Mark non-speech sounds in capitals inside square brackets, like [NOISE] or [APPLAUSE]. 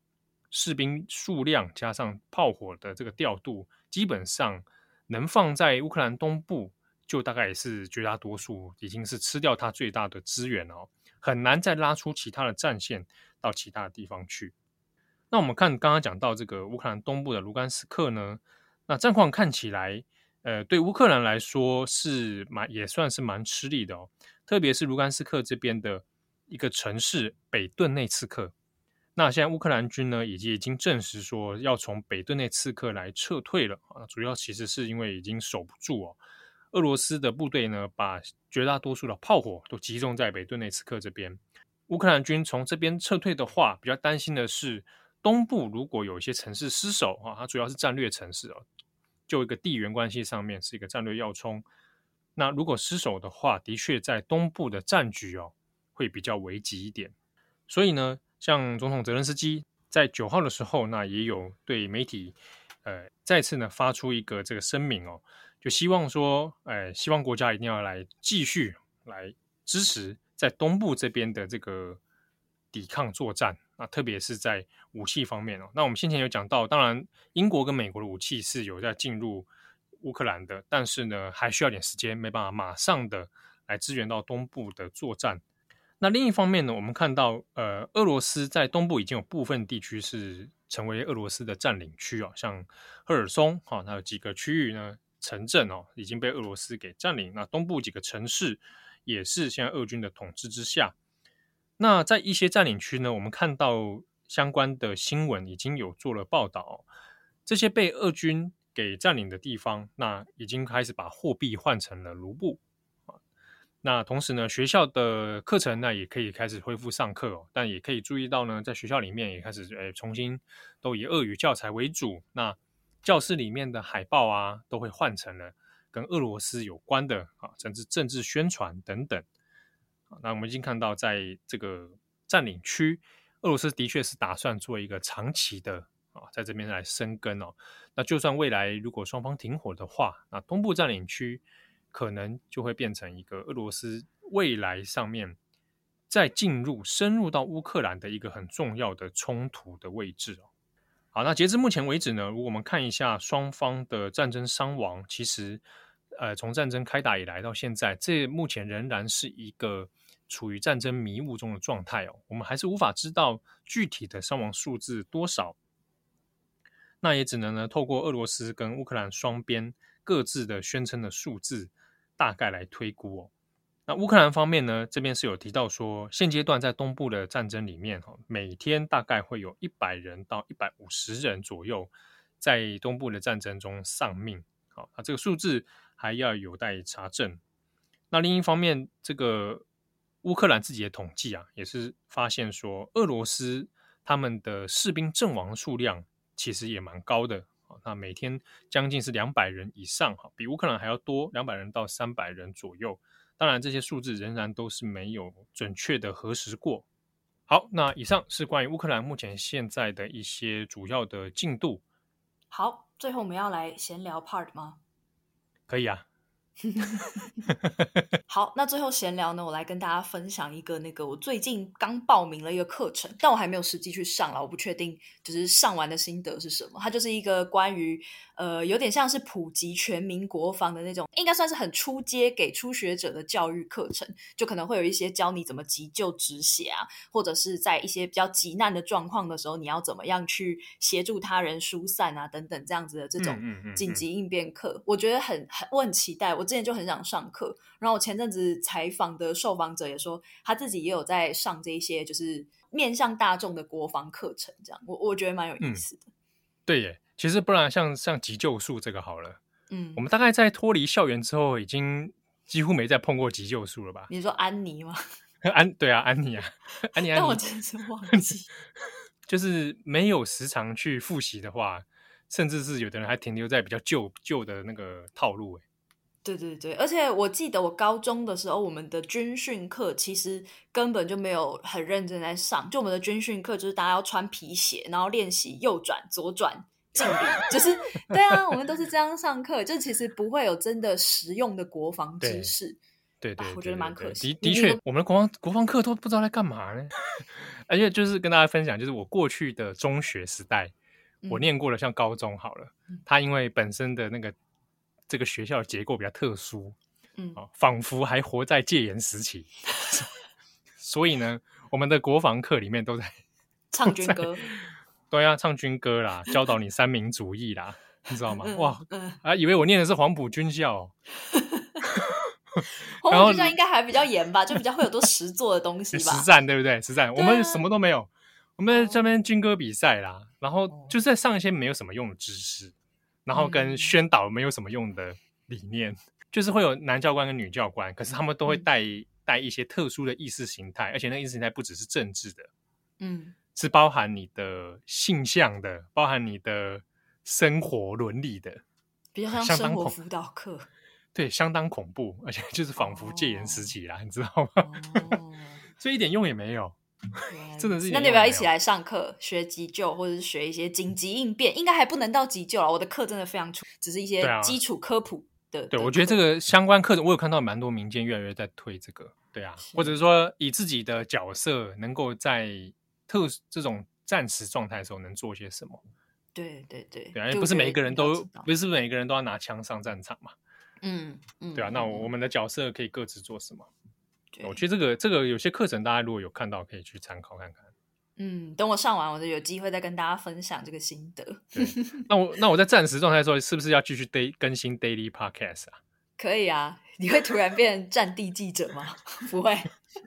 士兵数量，加上炮火的这个调度，基本上能放在乌克兰东部，就大概是绝大多数已经是吃掉它最大的资源哦。很难再拉出其他的战线到其他的地方去。那我们看刚刚讲到这个乌克兰东部的卢甘斯克呢，那战况看起来，呃，对乌克兰来说是蛮也算是蛮吃力的哦。特别是卢甘斯克这边的一个城市北顿内茨克，那现在乌克兰军呢已经已经证实说要从北顿内茨克来撤退了啊，主要其实是因为已经守不住哦。俄罗斯的部队呢，把绝大多数的炮火都集中在北顿内茨克这边。乌克兰军从这边撤退的话，比较担心的是东部如果有一些城市失守啊，它主要是战略城市哦，就一个地缘关系上面是一个战略要冲。那如果失守的话，的确在东部的战局哦会比较危急一点。所以呢，像总统泽伦斯基在九号的时候，那也有对媒体呃再次呢发出一个这个声明哦。就希望说，哎，希望国家一定要来继续来支持在东部这边的这个抵抗作战那，特别是在武器方面哦。那我们先前有讲到，当然英国跟美国的武器是有在进入乌克兰的，但是呢，还需要点时间，没办法马上的来支援到东部的作战。那另一方面呢，我们看到，呃，俄罗斯在东部已经有部分地区是成为俄罗斯的占领区啊，像赫尔松哈，它有几个区域呢。城镇哦已经被俄罗斯给占领，那东部几个城市也是现在俄军的统治之下。那在一些占领区呢，我们看到相关的新闻已经有做了报道，这些被俄军给占领的地方，那已经开始把货币换成了卢布啊。那同时呢，学校的课程呢也可以开始恢复上课哦，但也可以注意到呢，在学校里面也开始诶重新都以俄语教材为主。那教室里面的海报啊，都会换成了跟俄罗斯有关的啊，甚至政治宣传等等。那我们已经看到，在这个占领区，俄罗斯的确是打算做一个长期的啊，在这边来生根哦。那就算未来如果双方停火的话，那东部占领区可能就会变成一个俄罗斯未来上面再进入深入到乌克兰的一个很重要的冲突的位置哦。好，那截至目前为止呢，我们看一下双方的战争伤亡，其实，呃，从战争开打以来到现在，这目前仍然是一个处于战争迷雾中的状态哦。我们还是无法知道具体的伤亡数字多少，那也只能呢透过俄罗斯跟乌克兰双边各自的宣称的数字，大概来推估哦。那乌克兰方面呢，这边是有提到说，现阶段在东部的战争里面，哈，每天大概会有一百人到一百五十人左右在东部的战争中丧命。好，那这个数字还要有待查证。那另一方面，这个乌克兰自己的统计啊，也是发现说，俄罗斯他们的士兵阵亡数量其实也蛮高的。啊，那每天将近是两百人以上，哈，比乌克兰还要多两百人到三百人左右。当然，这些数字仍然都是没有准确的核实过。好，那以上是关于乌克兰目前现在的一些主要的进度。好，最后我们要来闲聊 part 吗？可以啊。[LAUGHS] [LAUGHS] 好，那最后闲聊呢，我来跟大家分享一个那个我最近刚报名了一个课程，但我还没有实际去上了，我不确定就是上完的心得是什么。它就是一个关于呃有点像是普及全民国防的那种，应该算是很初阶给初学者的教育课程，就可能会有一些教你怎么急救止血啊，或者是在一些比较急难的状况的时候，你要怎么样去协助他人疏散啊等等这样子的这种紧急应变课，嗯嗯嗯嗯、我觉得很很我很期待我。我之前就很想上课，然后我前阵子采访的受访者也说，他自己也有在上这一些就是面向大众的国防课程，这样我我觉得蛮有意思的。嗯、对耶，其实不然像像急救术这个好了，嗯，我们大概在脱离校园之后，已经几乎没再碰过急救术了吧？你说安妮吗？[LAUGHS] 安对啊，安妮啊，安妮，安妮，但我真是忘记，[LAUGHS] 就是没有时常去复习的话，甚至是有的人还停留在比较旧旧的那个套路，对对对，而且我记得我高中的时候，我们的军训课其实根本就没有很认真在上。就我们的军训课，就是大家要穿皮鞋，然后练习右转、左转、敬礼，就是对啊，我们都是这样上课，就其实不会有真的实用的国防知识。对对，对，对，对，对，我觉得蛮可惜。的的确，我们的国防国防课都不知道在干嘛呢。[LAUGHS] 而且就是跟大家分享，就是我过去的中学时代，我念过了，像高中好了，他因为本身的那个。这个学校的结构比较特殊，嗯，哦，仿佛还活在戒严时期，[LAUGHS] 所以呢，我们的国防课里面都在 [LAUGHS] 唱军歌，对呀，唱军歌啦，教导你三民主义啦，你知道吗？嗯、哇，嗯、啊，以为我念的是黄埔军校，[LAUGHS] 黄埔军校应该还比较严吧，就比较会有多实做的东西吧，实战对不对？实战，我们什么都没有，我们在这边军歌比赛啦，然后就是在上一些没有什么用的知识。然后跟宣导没有什么用的理念，嗯、就是会有男教官跟女教官，可是他们都会带、嗯、带一些特殊的意识形态，而且那意识形态不只是政治的，嗯，是包含你的性向的，包含你的生活伦理的，比较像生活辅导课，对，相当恐怖，而且就是仿佛戒严时期啦，哦、你知道吗？哦、[LAUGHS] 所以一点用也没有。真的是，那你要不要一起来上课学急救，或者是学一些紧急应变？应该还不能到急救啊。我的课真的非常粗，只是一些基础科普的。对，对我觉得这个相关课程，我有看到蛮多民间越来越在推这个。对啊，或者是说以自己的角色能够在特这种战时状态的时候能做些什么？对对对，对啊，因为不是每一个人都不是每一个人都要拿枪上战场嘛。嗯嗯，对啊，那我们的角色可以各自做什么？对我觉得这个这个有些课程，大家如果有看到，可以去参考看看。嗯，等我上完，我就有机会再跟大家分享这个心得。那我那我在战时状态的时候，是不是要继续 day 更新 daily podcast 啊？可以啊，你会突然变战地记者吗？[LAUGHS] 不会，